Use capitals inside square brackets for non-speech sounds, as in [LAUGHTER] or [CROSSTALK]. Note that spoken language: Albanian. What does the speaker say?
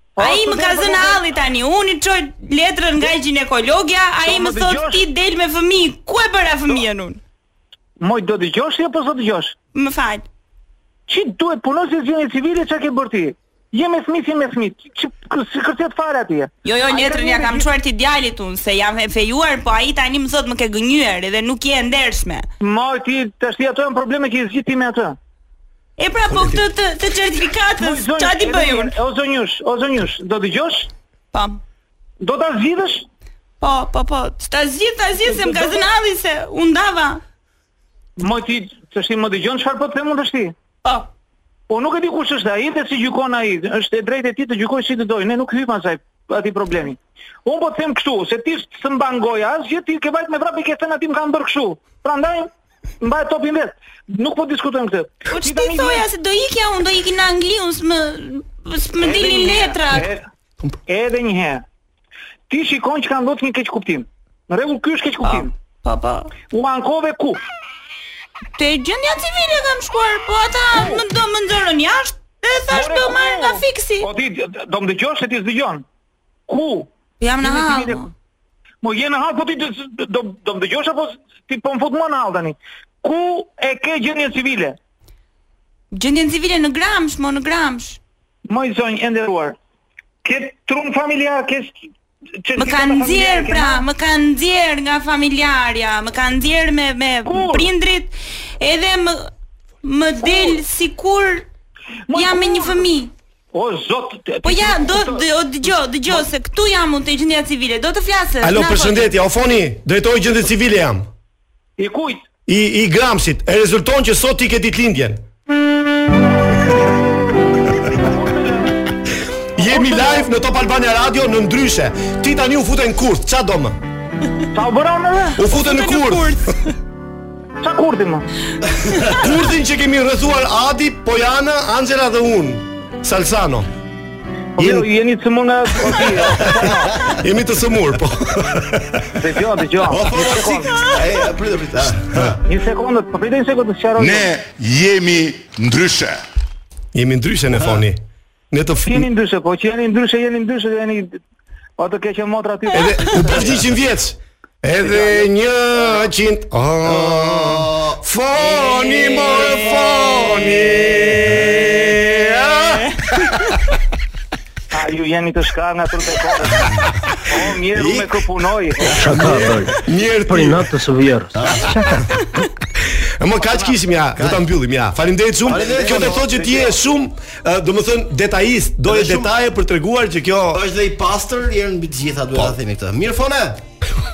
Ai më ka zënë halli tani, unë i çoj letrën nga ginekologja, ai më thotë ti del me fëmijë, ku e bëra fëmijën unë? Moj do dëgjosh apo s'do dëgjosh? Më fal. Çi duhet punosh në gjendje civile çka ke bërë ti? Je me fëmijë, je me fëmijë. Çi kërcet fare atje. Jo, jo, letrën ja kam çuar ti djalit unë se jam e fejuar, po ai tani më thotë më ke gënjyer edhe nuk je e ndershme. Mo ti tash ti ato janë probleme që i zgjiti me atë. E pra po këtë të, të certifikatës, çfarë ti bëj unë? O zonjush, o zonjush, do dëgjosh? Po. Do ta zgjidhësh? Po, po, po. Ta zgjidh, ta zgjidh se më ka zënë halli se u ndava. Mo ti tash ti më dëgjon çfarë po them unë tash ti? Po. Po nuk e di kush është ai, dhe si gjykon ai, është e drejtë e tij të gjykojë si të dojë. Ne nuk hyjmë asaj aty problemi. Un po të them kështu, se ti s'të mban goja asgjë, ti ke vajt me vrapë ke thënë aty më kanë bërë kështu. Prandaj mbaj topin vet. Nuk po diskutojmë këtë. Po ti thoja se do ikja unë, do ikin në Angli, unë s'më s'më dilin letra. Edhe një herë. Ti shikon që kanë ndodhur një keq kuptim. Në rregull, ky është keq kuptim. Po, po. U ankove ku? Te gjendja civile kam shkuar, po ata më do më nxorën jashtë dhe thash do marr nga fiksi. Po ti do më dëgjosh se ti s'dëgjon. Ku? Jam në hall. Mo je në hall, po ti do do më dëgjosh apo ti po më fut më në hall tani. Ku e ke gjendjen civile? Gjendjen civile në Gramsh, mo në Gramsh. Mo i zonjë e nderuar. Ke trun familjar, ke Më kanë nxjerr pra, më kanë nxjerr nga familjarja, më kanë nxjerr me me Kur? prindrit, edhe më më del sikur jam me një fëmijë. O zot. Po ja, do dëgjoj, dëgjoj se këtu jam unë te gjendja civile, do të flasë. Alo, përshëndetje, Ofoni, drejtori gjendje civile jam. I kujt? I i Gramsit. E rezulton që sot ti ke [LAUGHS] ditëlindjen. Jemi live në Top Albania Radio në ndryshe. Ti tani u futen kurth, ç'a do më? Sa u bëra më? U futen në [LAUGHS] kurth. Ç'a kurthi më? Kurthin që kemi rrethuar Adi, Pojana, Angela dhe unë. Salsano. Jeni Po, jo, jeni të po, sëmur nga jo, Jemi të sëmur, po. [LAUGHS] Dëgjoj, dëgjoj. Po, po, si. Ai, prit, prit. Një sekondë, po pritën një sekondë të sqaroj. Ne jemi ndryshe. Jemi ndryshe në foni. Ne të jeni ndryshe, po që jeni ndryshe, jeni ndryshe, jeni Po, o të keqë motra aty. Edhe u bën 100 vjeç. Edhe 100. Oh, foni more foni. Ah. A ju jeni të shkarë nga tërë të kodë O, mirë, u me këpunoj Shaka, bëj Mirë Për i natë të së vjerës Shaka E [LAUGHS] më kaq kishim ja, do ta mbyllim ja. Faleminderit shumë. Kjo do të thotë që ti je shumë, domethënë detajist, doje detaje për treguar që kjo është dhe i pastër, janë mbi të gjitha duhet ta themi këtë. Mirë fone.